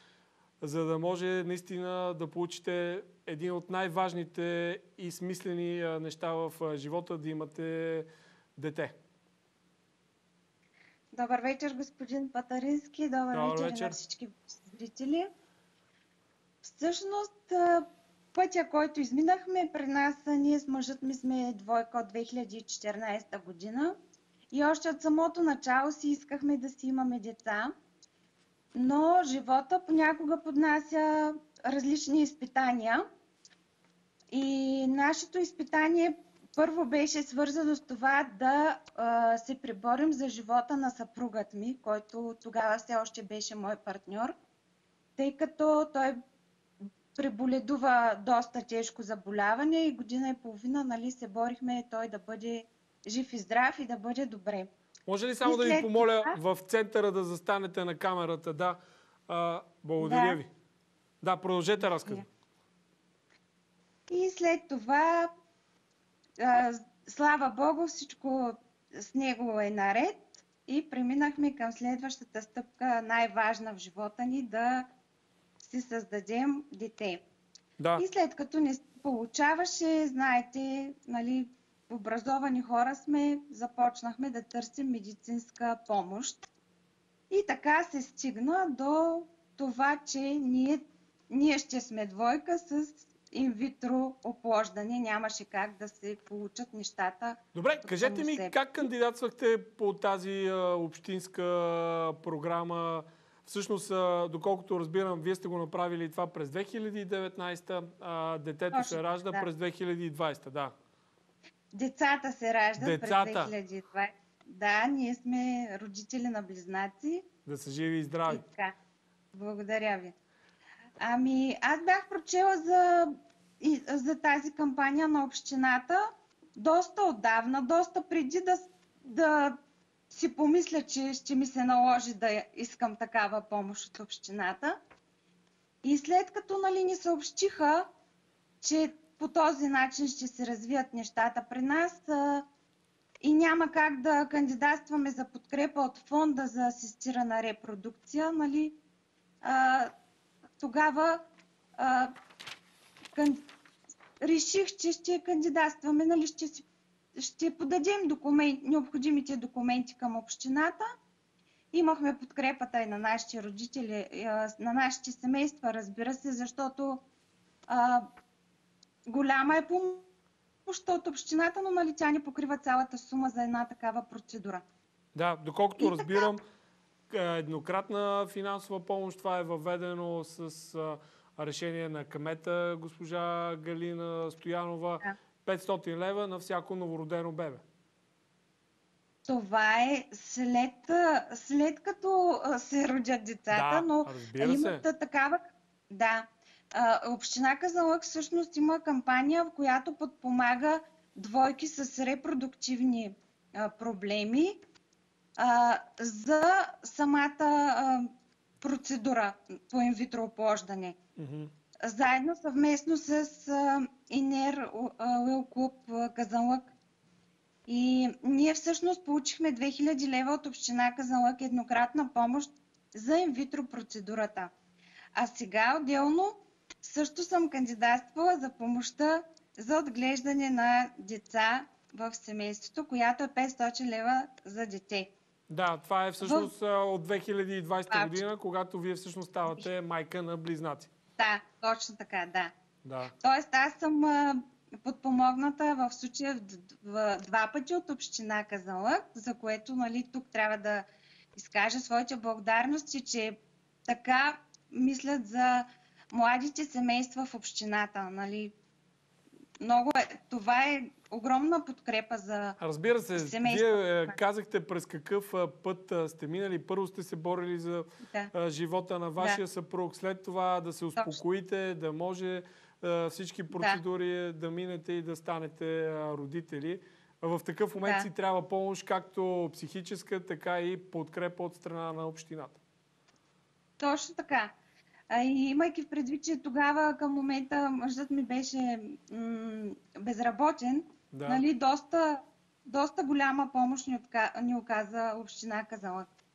за да може наистина да получите един от най-важните и смислени неща в живота, да имате дете. Добър вечер, господин Патарински. Добър, Добър вечер, вечер на всички зрители. Всъщност, пътя, който изминахме при нас, ние с мъжът ми сме двойка от 2014 година. И още от самото начало си искахме да си имаме деца. Но живота понякога поднася различни изпитания. И нашето изпитание първо беше свързано с това да а, се преборим за живота на съпругът ми, който тогава все още беше мой партньор, тъй като той преболедува доста тежко заболяване и година и половина нали, се борихме той да бъде жив и здрав и да бъде добре. Може ли само да ви помоля в центъра да застанете на камерата? Да. А, благодаря да. ви. Да, продължете разказа. И след това, а, слава Богу, всичко с него е наред и преминахме към следващата стъпка, най-важна в живота ни, да си създадем дете. Да. И след като не получаваше, знаете, нали, образовани хора сме, започнахме да търсим медицинска помощ. И така се стигна до това, че ние, ние ще сме двойка с инвитро оплождане. Нямаше как да се получат нещата. Добре, кажете ми как кандидатствахте по тази а, общинска програма? Всъщност, а, доколкото разбирам, вие сте го направили това през 2019, а детето Точно, се ражда да. през 2020, да. Децата се раждат Децата. през 2020. Да, ние сме родители на близнаци. Да са живи и здрави. И така. Благодаря ви. Ами, аз бях прочела за, и, за тази кампания на общината доста отдавна, доста преди да, да си помисля, че ще ми се наложи да искам такава помощ от общината. И след като нали, ни съобщиха, че по този начин ще се развият нещата при нас и няма как да кандидатстваме за подкрепа от фонда за асистирана репродукция, нали? А, тогава а, кан... реших, че ще кандидатстваме, нали? ще, си... ще подадем документ, необходимите документи към общината. Имахме подкрепата и на нашите родители, на нашите семейства, разбира се, защото а, голяма е помощта от общината, но нали тя не покрива цялата сума за една такава процедура. Да, доколкото и разбирам, така... еднократна финансова помощ, това е въведено с решение на камета госпожа Галина Стоянова. Да. 500 лева на всяко новородено бебе. Това е след, след като се родят децата, да, но имат такава... Да, Община Казанлък всъщност има кампания, в която подпомага двойки с репродуктивни проблеми за самата процедура по инвитро оплождане. Mm-hmm. Заедно съвместно с Инер Уил Клуб Казанлък. И ние всъщност получихме 2000 лева от Община Казанлък еднократна помощ за инвитро процедурата. А сега отделно също съм кандидатствала за помощта за отглеждане на деца в семейството, която е 500 лева за дете. Да, това е всъщност в... от 2020 година, когато вие всъщност ставате майка на близнаци. Да, точно така, да. да. Тоест аз съм подпомогната в случая в, в, два пъти от община Казанлък, за което нали, тук трябва да изкажа своите благодарности, че така мислят за младите семейства в общината. Нали? Много е, това е огромна подкрепа за Разбира се, семейство. вие е, казахте през какъв е, път е, сте минали. Първо сте се борили за да. е, живота на вашия Да. съпруг, след това да се успокоите, да може е, всички процедури да минете и да станете е, родители. В такъв момент Да. си трябва помощ, както психическа, така и подкрепа от страна на общината. Точно така. И имайки предвид, че тогава към момента мъжът ми беше м- безработен, Да. нали, доста, доста голяма помощ ни, отка... ни оказа община Казанлък.